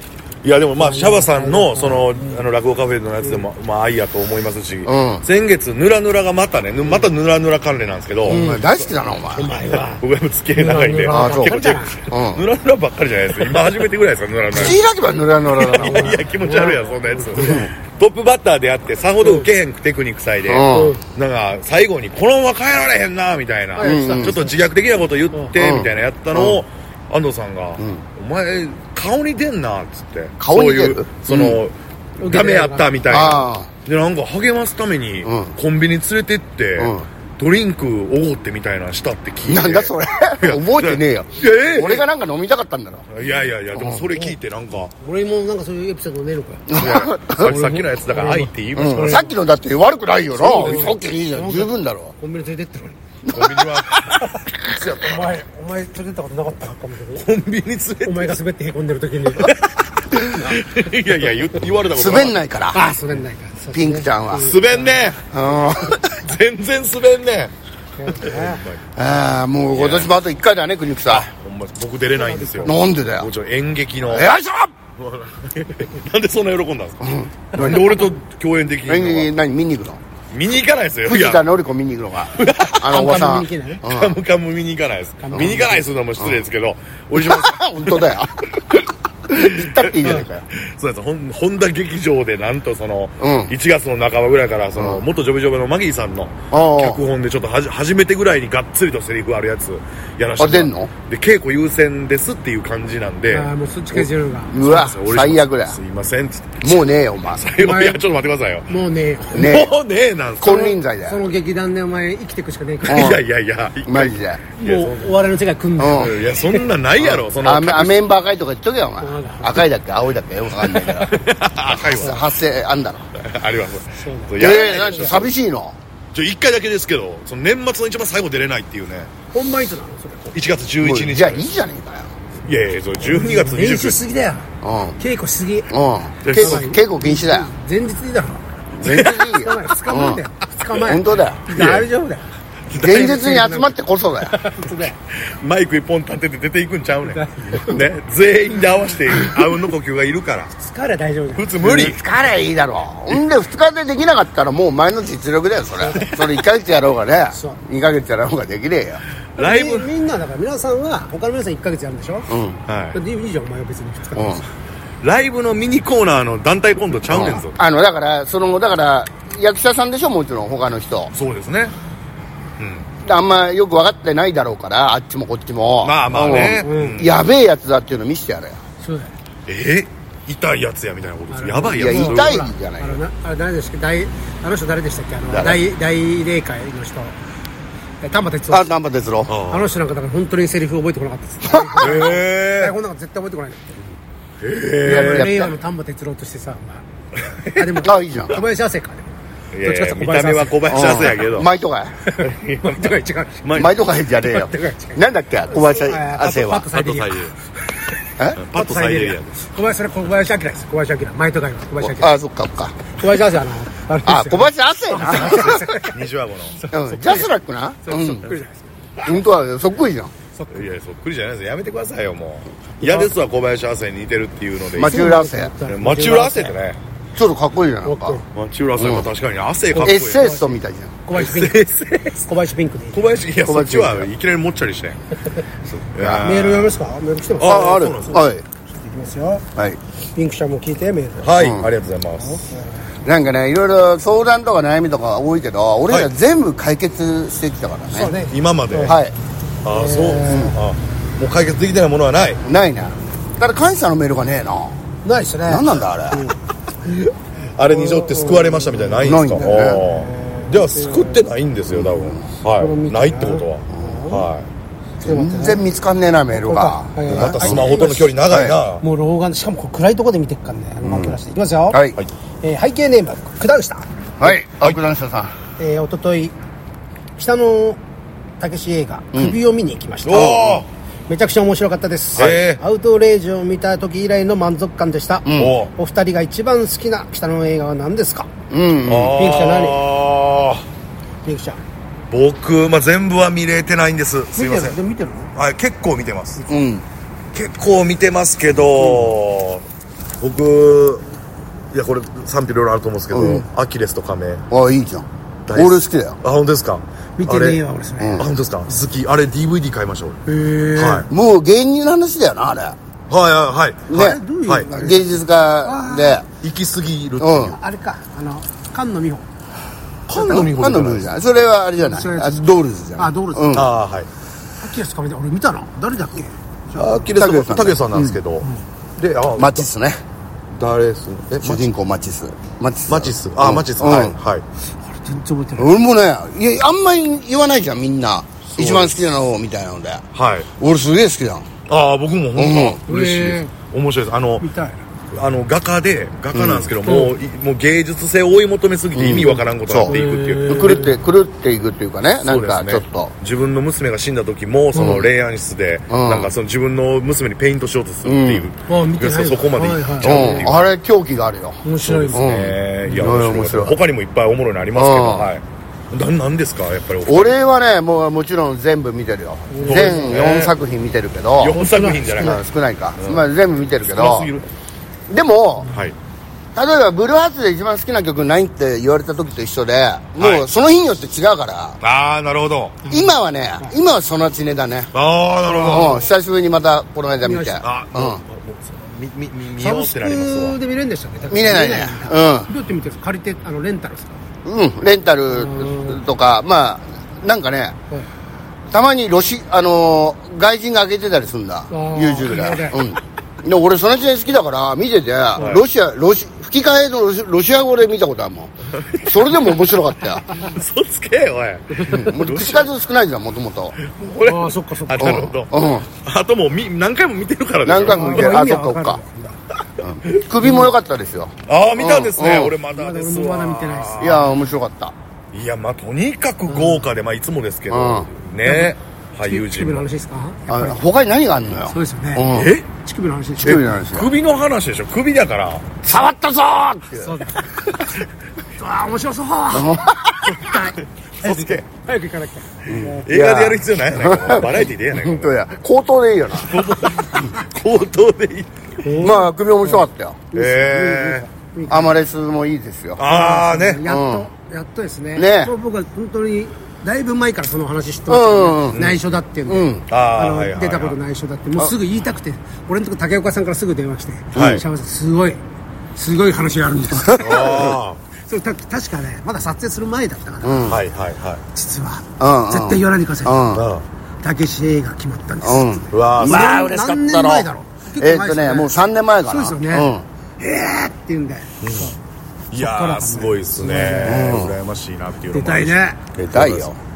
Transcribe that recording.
いやでもまあシャバさんのそのあの落語カフェのやつでもまあ愛やと思いますし、ん先月ヌラヌラがまたねぬまたヌラヌラ関連なんですけど、お前大好きだなお前お前 は僕はもう付き合い長いんでヌ結ラヌラ構チェックしてうんヌラヌラばっかりじゃないです今初めてぐらいですか ヌラヌラ口開けばぬらぬらだなお前いや気持ち悪いやんそんなやつトップバッターであってさほど受けへんテクニックさえで、うんなんか最後にこのまま変えられへんなみたいな、ちょっと自虐的なこと言って、うんみたいなやったのを、安藤さんが、お前顔に出んな」っつって顔に出そういるうその、うんダメやったみたいあなあでなんか励ますために、うんコンビニ連れてって、うんドリンクおごってみたいなのしたって聞いてなんだそれ覚えてねえよええ俺がなんか飲みたかったんだろいやいやいやでもそれ聞いてなんか、俺もなんかそういうエピソードねえのかよいやささっきのやつだから愛って言いましたから、さっきのだって悪くないよそうだなよさっきいいじゃん十分だろコンビニ連れてったのにコンビニはお前お前連れてったことなかったかもしれないコンビニ連れてお前が滑ってへこんでる時にいやいや言う言われたこと滑んないないからああそれないかそうピンクちゃんは 滑んねうんえ全然滑んねああもう今年もあと1回だね国木さえほんま僕出れないんですよんなんでだもようちょ演劇のよいしょ なんでそんな喜んだんですか、なんで俺と共演できるの何は何見に行くの見に行かないですよ藤い田や紀子見に行くのかあのおばさんカンカン見に行カムカム見に行かないです見に行かないするのも失礼ですけど折島さんうん 本当だよ行ったっていいじゃないかよそうです本本田劇場でなんとその、うん1月の半ばぐらいからその、元ジョブジョブのマギーさんのああ脚本でちょっとはじ初めてぐらいにがっつりとセリフあるやつやらせてもらってあ出んので稽古優先ですっていう感じなんでああもうそっちから自由がうわそうです最悪だよすいませんっつって もうねえよお前いやいやちょっと待ってくださいよもうねえよねもうねえなんすか金輪際だそよの劇団でお前生きていくしかねえか いらやいやいやマジでもうお笑いの世界組んでうんいやそんなないやろそのアメアメンバー赤いとか言っとけよお前そうだ赤いだっけ青いだっけよくわかんないけ ど赤いわ 発生あんだろありますそうえやえ何寂しいのちょ一回だけですけどその年末の一番最後出れないっていうねほんまいつなのそれ1月もう11日じゃあいいじゃねいやいやそれ12月練習29しすぎだよえかよ稽古しすぎうんうんで稽古稽古禁止 だよ前日にだろ全然いいよ2日前だよ2日前本当だよ大丈夫だよ現実に集まってこそだよマイク一本立てて出ていくんちゃうね んね全員で合わせてあうんの呼吸がいるから疲れ大丈夫だよ普通無理疲れいいだろほんで2日でできなかったらもうお前の実力だよそれそれ1ヶ月やろうがねそう2ヶ月やろうができねえよライブみみんなだから皆さんは他の皆さん1ヶ月やるんでしょうんはいだっていいじゃんお前は別に2日うでんライブのミニコーナーの団体コントちゃうねんぞ、あのだからその後だから役者さんでしょもちろん他の人そうですねあんまよく分かってないだろうからあっちもこっちもまあまあねうんやべえやつだっていうの見せてやれよそうだよえ痛いやつやみたいなことですやばいやいつやそうう痛いじゃないあのなあれ誰でしたっけ大あの人誰でしたっけあの誰大大霊界の人え丹波哲あ郎丹波哲郎あの人なんかだから本当にセリフ覚えてこなかったですえ台本なんか絶対覚えてこないやっ令た和の丹波哲郎としてさお 前あでもあいいじゃん小林亜生か でもー、いやいどやっち見かったてい目うとは小林亜生やけど、うん前とか今とか違うま前とかじゃねえ よ前とか違うなんだっけ小林亜生はパッとパサッイデとリサアイデリえアパッとサイデリア小林それ小林明です小林明前とか今小林明あそっかそっか小林亜生あのあれですよあ小林亜生西和子なうんジャスラックなそううそっんくりじゃないですか本当はそっくりじゃんのいや そっくりじゃないですやめてくださいよもう嫌ですわ小林亜生に似てるっていうので町浦亜生町浦亜生ってねちょっとかっこいいじゃんなんかかっこ町浦亜生は確かに亜生かっこいエいッセイストみたいじゃん小林ピンク小林ピンクでいい小林い小やそっ林ちはいきなりもっちゃりしていやメール読みますかメール来てますあああるそうなんですはいいきますよはいピンクちゃんも聞いてメールはい、ありがとうございますなんかねいろいろ相談とか悩みとか多いけど俺らはい全部解決してきたからねそうね今まで、はいああそう、あもう解決できてないものはないないなただ感謝のメールがねえなないですね何なんだあれあれに乗って救われましたみたいなのないんですかないんだよああじゃあ救ってないんですよ多分はいないってことはは全然見つかんねえなメールがこれかいはいまたスマホとの距離長いな、もう老眼しかもこう暗いところで見てっかんであのマッキュラしていきますよはいはいえー背景ネームは九段下はい奥田下さんえー、おととい北野武史映画「首を見に行きました、おーめちゃくちゃ面白かったです、へーアウトレイジを見た時以来の満足感でした、んおお二人が一番好きな北野映画は何ですかうんピンクちゃんあリクちゃんー僕、まあ、全部は見れてないんですすいませでんも見てるのはい結構見てますうん結構見てますけど、僕いやこれ賛否いろいろあると思うんですけど、アキレスとカメあいいじゃん大俺好きだよあ本当ですか見てねえわあれ俺それあ本当ですか好きあれ DVD 買いましょうへえはもう芸人の話だよなあれいはいはいはいねどういうはいあ芸術家で行き過ぎるってういんうあれかあの菅野美穂菅カ野美ンノミホ穂じゃないそれはあれじゃないそれあドールズじゃないあドールズうんああはいアキラスかめて俺見たの誰だっけアキレスタケさんとタケさんなんですけどであマチスね誰ですえ主人公マチスマチスマチスあマチスはいはいあれ全然覚えてない俺もねいやあんまり言わないじゃんみんな一番好きなのみたいなのではい俺すげえ好きだもんああ僕も本当うん嬉しいです面白いですあの見たいなあの画家で画家なんですけど、もういもう芸術性を追い求めすぎて意味わからんことになっていくっていう、狂って狂っていくっていうかねなんそかうでちすょねっと自分の娘が死んだ時もその霊安室で、うんなんかその自分の娘にペイントしようとするっていう、うんあ見てないそそこまでいっちうゃうっていう、んあれ狂気があるよ面白いですねえーいやうん面面白白いい他にもいっぱいおもろいのありますけど、うんはいななんですかやっぱりお俺はねもうもちろん全部見てるよん全4作品見てるけど4作品じゃないまあ少ないかまあ全部見てるけ少などすぎるでもはい例えばブルーハーツで一番好きな曲ないって言われた時と一緒ではもいうその日によって違うからああなるほど今はね今はそのチネだねああなるほどうん久しぶりにまたこの間見見てましあうんもうみみみ見サようブっスクてなりますわで見れるんでしたね見れないね見れないんだどうやって見てるんですか借りてあのレンタルですかうん、レンタルとか、まあ、なんかね、たまにロシ、あのー外人が開けてたりするんだ、ー YouTube なるで。ほうん。で、俺、その時代好きだから、見てて、ロシア、ロシ、吹き替えのロシロシア語で見たことあるもん。それでも面白かったよ。 嘘つけおいもう口数少ないじゃん、もともと。 俺あーそっかそっかあなるほどうんあともうみ何回も見てるからでしょ何回も見てる。あ、あ意味そっわかそっかんないか。うん首も良かったですよ。ああ見たんですねうん俺まだですまだ俺もまわだ見てないですいや、面白かった。いやまあとにかく豪華でまあいつもですけどね俳優乳首陣のも話ですかあの他に何があるのよ。そうですよねうんえ乳首の話でし乳ょ首なんですよ。首の話でしょ首だから触ったぞーって。そう だあー面白そう嘘つけ早く行かなきゃ映画でやる必要ないやないかバラエティで やない本か当や。口頭でいいよな。口 頭でいいまあ、首面白かったよ。ええアマレスもいいですよ。ああねやっとやっとですねねもう僕は本当にだいぶ前からその話知ってますようね内緒だっていううのんあーあのはいはいはい出たこと内緒だってもうすぐ言いたくて俺のとこ竹岡さんからすぐ電話してはいシャワさんすごいすごい話があるんですあ それた確かねまだ撮影する前だったかうらあん。はいはいはい実うんうはん絶対言わないでくださうあいたけしが決まったんですん。うん。あうわうーわあ、何嬉しかった何の。年前だろ結構前えーっとですよねね、もう3年前かな。そうですよねええって言うんでいやーすごいっすね羨ましいなっていうの出もあたるいしねうん。痛いよ。